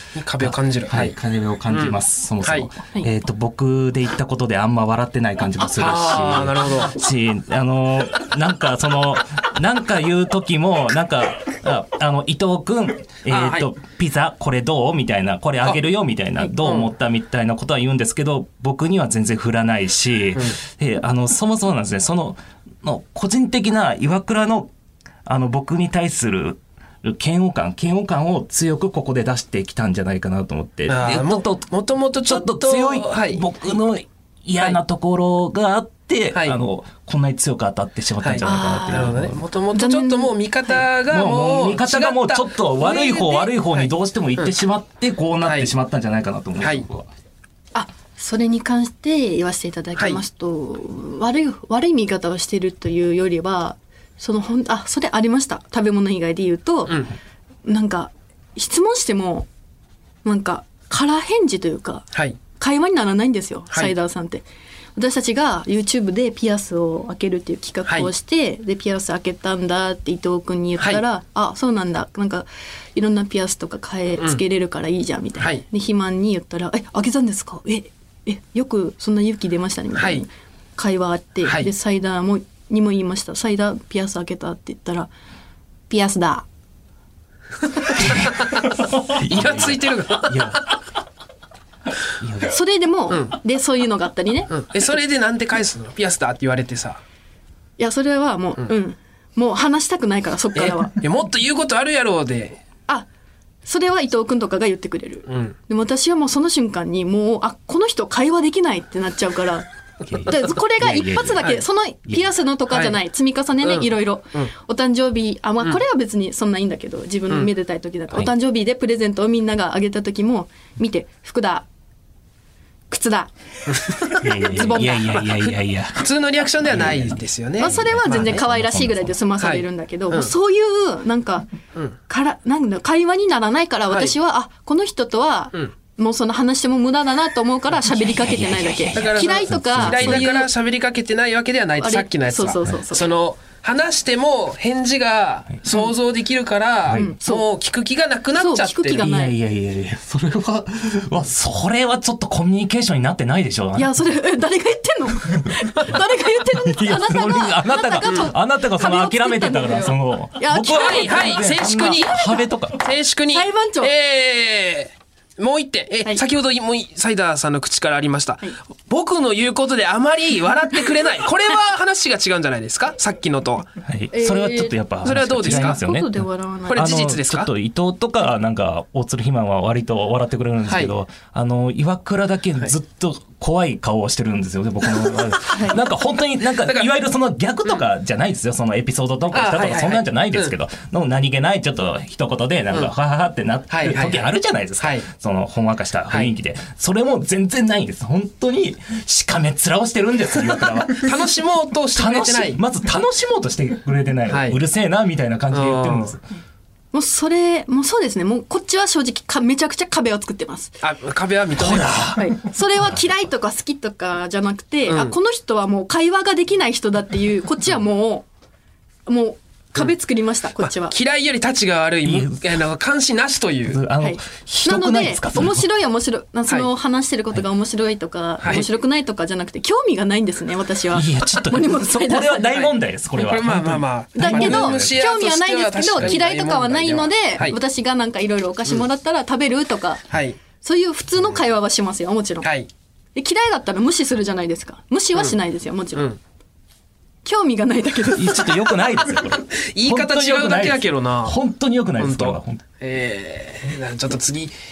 壁を感じる。はい、壁を感じます、うんそもそも、はいえっ、と僕で言ったことであんま笑ってない感じもするしああ、なるほど。し、あの、なんかその、なんか言う時も、なんか、ああの、伊藤くん、えっ、あはいと、ピザ、これどうみたいな、これあげるよみたいな、どう思ったみたいなことは言うんですけど、僕には全然振らないし、えーあの、そもそもなんですね、その、の個人的な岩倉の、あの、僕に対する、嫌悪感、嫌悪感を強くここで出してきたんじゃないかなと思って。あーでもちょっともともとちちょょっっとと強い、はい僕の嫌なところがあって、はいあの、こんなに強く当たってしまったんじゃないかなっていう。なるほどね。もともとちょっともう見方もがう、もう、もう味方がもうちょっと悪い方、悪い方にうどうしても行ってしまって、こうなっはいてしまったんじゃないかなと思う、はい僕はあそれに関して言わせていただきますと、悪い悪い見方をしてるというよりはそのほんあそれありました食べ物以外で言うと、んなんか質問してもなんか空返事というか はい。会話にならないんですよ、はいサイダーさんって。私たちが YouTube でピアスを開けるっていう企画をして、でピアス開けたんだって伊藤君に言ったら「あそうなんだなんかいろんなピアスとか変えつけれるからいいじゃん」みたいな。はいで肥満に言ったら「え開けたんですかええよくそんな勇気出ましたね」みたいな、はい会話あって、はいでサイダーもにも言いました「サイダーピアス開けた」って言ったら「ピアスだ」イラついてるが。いや、それでも、んでそういうのがあったりね、うんえ、それでなんて返すのピアスだって言われ てさ。いやそれはもう、うんもう話したくないからそっかえらは。いやもっと言うことあるやろうで。あそれは伊藤君とかが言ってくれる、んでも私はもうその瞬間にもうあこの人会話できないってなっちゃう から。だからこれが一発だいやいやいやけそのピアスのとかじゃない、積み重ねね、うんいろいろ、お誕生日あ、まあ、これは別にそんないいんだけど自分のめでたい時だから、お誕生日でプレゼントをみんながあげた時も見て「福田靴だ。ズボンいだやいやいやいやいやいや。普通のリアクションではないですよね。まあ、それは全然可愛らしいぐらいで済まされるんだけど、もうそういう、なんか、から、なんだ、会話にならないから、私は、あ、この人とは、もうその話しても無駄だなと思うから喋りかけてないだけだから。その嫌いとか、嫌そういいだかう、ら喋りかけてないわけではないあれさっきのやつはそうそうそうそうの話しても返事が想像できるから、いもう聞く気がなくなっちゃっそう聞てく気がるいなやいやいやいや、それは、わ、それはちょっとコミュニケーションになってないでしょ。いや、それ、え誰が言 ってんの誰が言っているの やあなたそれが、あなたが、あなたがその壁を諦作めってんだたよから、その、いやはいは全い然静粛にあんな壁とか。静粛に裁判長えーもう一点、えはい先ほどもうサイダーさんの口からありました、僕の言うことであまり笑ってくれない。これは話が違うんじゃないですかさっきのとは。はいえーそれはちょっとやっぱ、それはどうですか違いますよね外で笑わないこれあの事実ですかちょっと伊藤とか、なんか、大鶴ひまは割と笑ってくれるんですけど、はあの、岩倉だけずっと怖い顔をしてるんですよね、僕の。なんか本当になんか、からいわゆるその逆とかじゃないですよ、そのエピソード投稿したあはといはいはか、いそんなんじゃないですけど、の何気ないちょっと一言で、なんか、はははってなってる時あるじゃないですかはいはい。その、ほんわかした雰囲気で。それも全然ないんです。本当に、しかめ面をしてるんです、岩倉は。楽しもうとしてくれ楽てなしいい。。まず楽しもうとしてくれてない。はいうるせえな、みたいな感じで言ってるんです。もうそれ、もうそうですね。もうこっちは正直か、めちゃくちゃ壁を作ってます。あ、壁は認めない。はい、それは嫌いとか好きとかじゃなくて、うんあこの人はもう会話ができない人だっていうこっちはもうもう壁作りました、こっちは。嫌いより立ちが悪い、いやむあの、関心なしという。あの、はいひなどくのないでですかそれ面白い面白いなそはのい話してることが面白いとか、はい面白くないとかじゃなくて興味がないんですね私は。いや、ちょっと、もう荷物そ買い出こすれは大問題です、これは。まあまあまあ。だけど興玉の虫味屋とはないですけしてどは確かに嫌いとかはないので、はい。私がなんかいろいろお菓子もらったら食べるとか、はい。そういう普通の会話はしますよもちろん。はい。で嫌いだったら無視するじゃないですか無視はしないですよもちろん。うん興味がないだけですいやちょっと良くないですよ、これ。言い方違うだけやけどな本当に良くないで本す、これは当。えーなちょっと次行